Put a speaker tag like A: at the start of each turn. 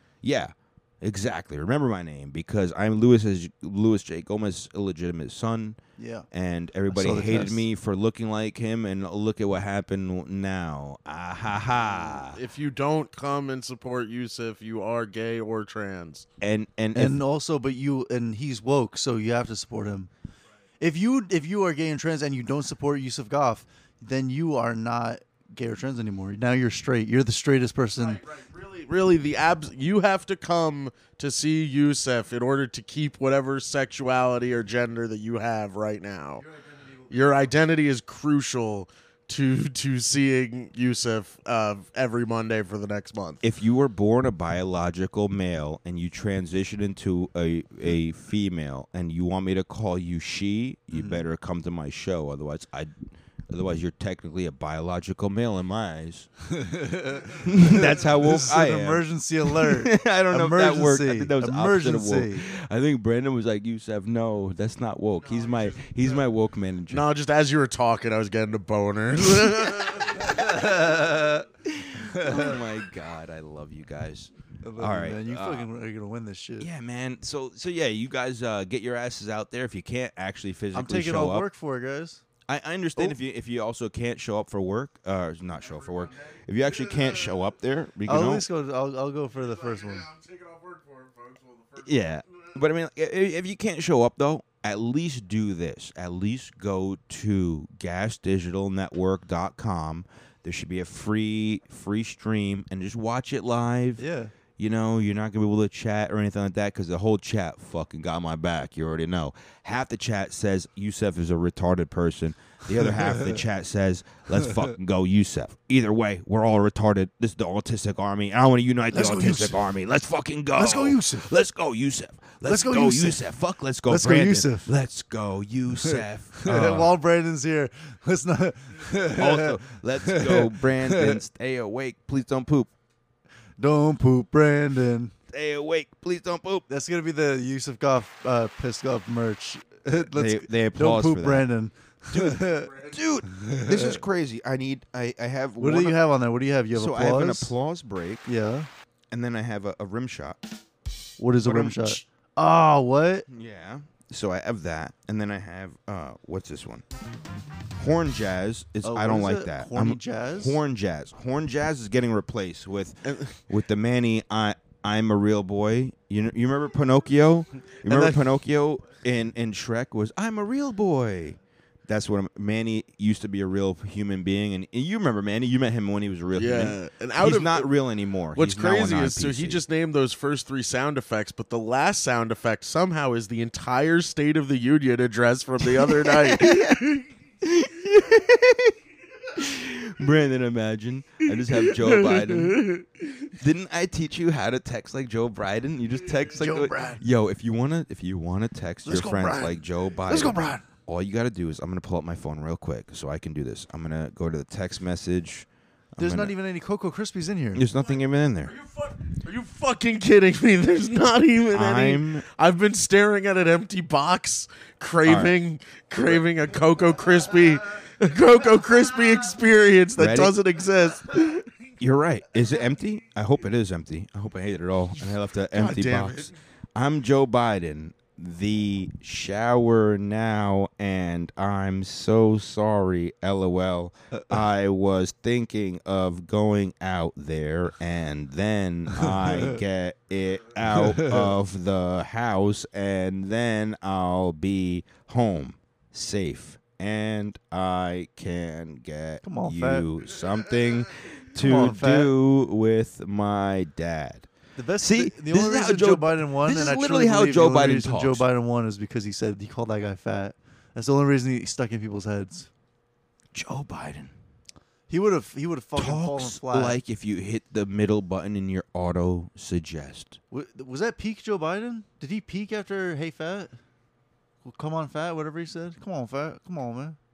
A: Yeah. Exactly. Remember my name because I'm Louis Louis J. Gomez's illegitimate son
B: Yeah.
A: and everybody
B: saw the
A: hated
B: test.
A: me for looking like him and look at what happened now ah ha ha
C: If you don't come and support Yusuf, you are gay or trans.
A: and and,
B: and also but you and he's woke so you have to support him if you if you are gay and trans and you don't support yusuf goff then you are not gay or trans anymore now you're straight you're the straightest person
C: Really, really, the abs. You have to come to see Yusuf in order to keep whatever sexuality or gender that you have right now. Your identity is crucial to to seeing Yusuf uh, every Monday for the next month.
A: if you were born a biological male and you transition into a a female and you want me to call you she you
B: Mm-hmm.
A: better come to my show otherwise i otherwise you're technically a biological male in my eyes that's how woke
B: this is
A: i
B: an
A: am
B: emergency alert
A: I don't know if that worked. I
B: Emergency.
A: think that was opposite of woke.
B: Emergency.
A: I think Brandon was like, "Yusef, no, that's not woke. he's my he's my woke manager."
C: No, just as you were talking, I was getting a boner.
A: oh my god, I love you guys.
B: I love
A: All right,
B: man you
A: uh,
B: fucking are gonna win this shit
A: Yeah, man. So so yeah, you guys uh, get your asses out there if you can't actually physically
B: i'm taking
A: show
B: all
A: up.
B: work for it guys
A: I, I understand if you if you also can't show up for work uh, or not show up for work. If you actually can't show up there, you
B: i'll
A: know,
B: at least go I'll, I'll go for the first one
A: yeah. But I mean, i- if you can't show up though, at least do this. At least go to gasdigitalnetwork.com. There should be a free free stream and just watch it live.
B: yeah
A: You know, you're not gonna be able to chat or anything like that because the whole chat fucking got my back. You already know. Half the chat says Yusef is a retarded person. The other half of the chat says, "Let's fucking go, Yusef." Either way, we're all retarded. This is the autistic army, and I want to unite
B: Let's
A: the
B: go,
A: autistic
B: Yusef.
A: army. Let's fucking go.
B: Let's go, Yusef.
A: Let's go, Yusef. Let's,
B: Let's
A: go,
B: go,
A: Yusef.
B: Yusef.
A: Fuck, let's go,
B: Let's go,
A: Brandon.
B: Yusef.
A: Let's go, Yusef. Uh,
B: while brandon's here let's not
A: also, let's go, Brandon. Stay awake. Please don't poop.
B: don't poop brandon
A: Stay awake. Please don't poop.
B: That's gonna be the Yusuf Goff uh, pissed off merch. Let's,
A: They- they
B: don't
A: applaud
B: poop
A: for that.
B: Brandon.
A: dude this is crazy i need i i have
B: What do
A: one
B: you
A: of-
B: have on there? What do you have? You have
A: so
B: applause.
A: i have an applause break
B: Yeah.
A: and then i have a, a rim shot
B: What is a
A: What
B: rim
A: am-
B: shot? Oh, what?
A: yeah so i have that and then i have uh what's this one horn jazz is
B: Oh,
A: i
B: what
A: don't
B: is
A: like
B: it?
A: that
B: Horny jazz?
A: horn jazz horn jazz is getting replaced with with the manny i i'm a real boy you know, you remember pinocchio you remember pinocchio in in shrek was i'm a real boy that's what I'm, Manny used to be a real human being, and, and you remember Manny. You met him when he was a real
C: Yeah,
A: human.
C: and out
A: he's
C: of-
A: not real anymore.
C: uh, What's
A: He's now a
C: crazy is so he
A: non-PC.
C: just named those first three sound effects, but the last sound effect somehow is the entire State of the Union address from the other night.
A: Brandon. Imagine I just have Joe Biden. Didn't I teach you how to text like Joe Biden? You just text like
B: Joe Biden.
A: yo. If you wanna, if you wanna text
B: Let's
A: your
B: go,
A: friends
B: Biden.
A: like Joe Biden,
B: Let's go, Brian.
A: all you gotta do is I'm gonna pull up my phone real quick so I can do this. I'm gonna go to the text message. I'm
B: There's
A: gonna-
B: not even any Cocoa Krispies in here.
A: There's nothing even in there.
C: Are you fucking kidding me? There's not even
A: I'm-
C: any. I've been staring at an empty box, craving, craving a Cocoa Crispy, a Cocoa Crispy experience that
A: Ready?
C: doesn't exist.
A: You're right. Is it empty? I hope it is empty. I hope I ate it all and I left an empty
C: damn
A: box. I'm Joe Biden. the shower now and I'm so sorry, lol.
B: Uh-uh.
A: I was thinking of going out there and then I get it out of the house and then I'll be home safe and I can get
B: Come on, Fat.
A: you something
B: Come
A: to
B: on, Fat.
A: do with with my dad.
B: The best.
A: See,
B: thi- the
A: this
B: only
A: is how
B: reason
A: Joe-
B: Joe, Biden won,
A: this
B: and
A: is
B: I truly
A: literally how
B: believe
A: Joe
B: the only
A: Biden
B: reason
A: talks.
B: Joe Biden won is because he said he called that guy fat. That's the only reason he stuck in people's heads.
A: Joe Biden.
B: He would have. He would have fucking fallen
A: talks
B: flat.
A: like if you hit the middle button in your auto suggest.
B: Wa- was that peak Joe Biden? Did he peak after "Hey fat"? Well, come on, fat. Whatever he said. Come on, fat. Come on, man.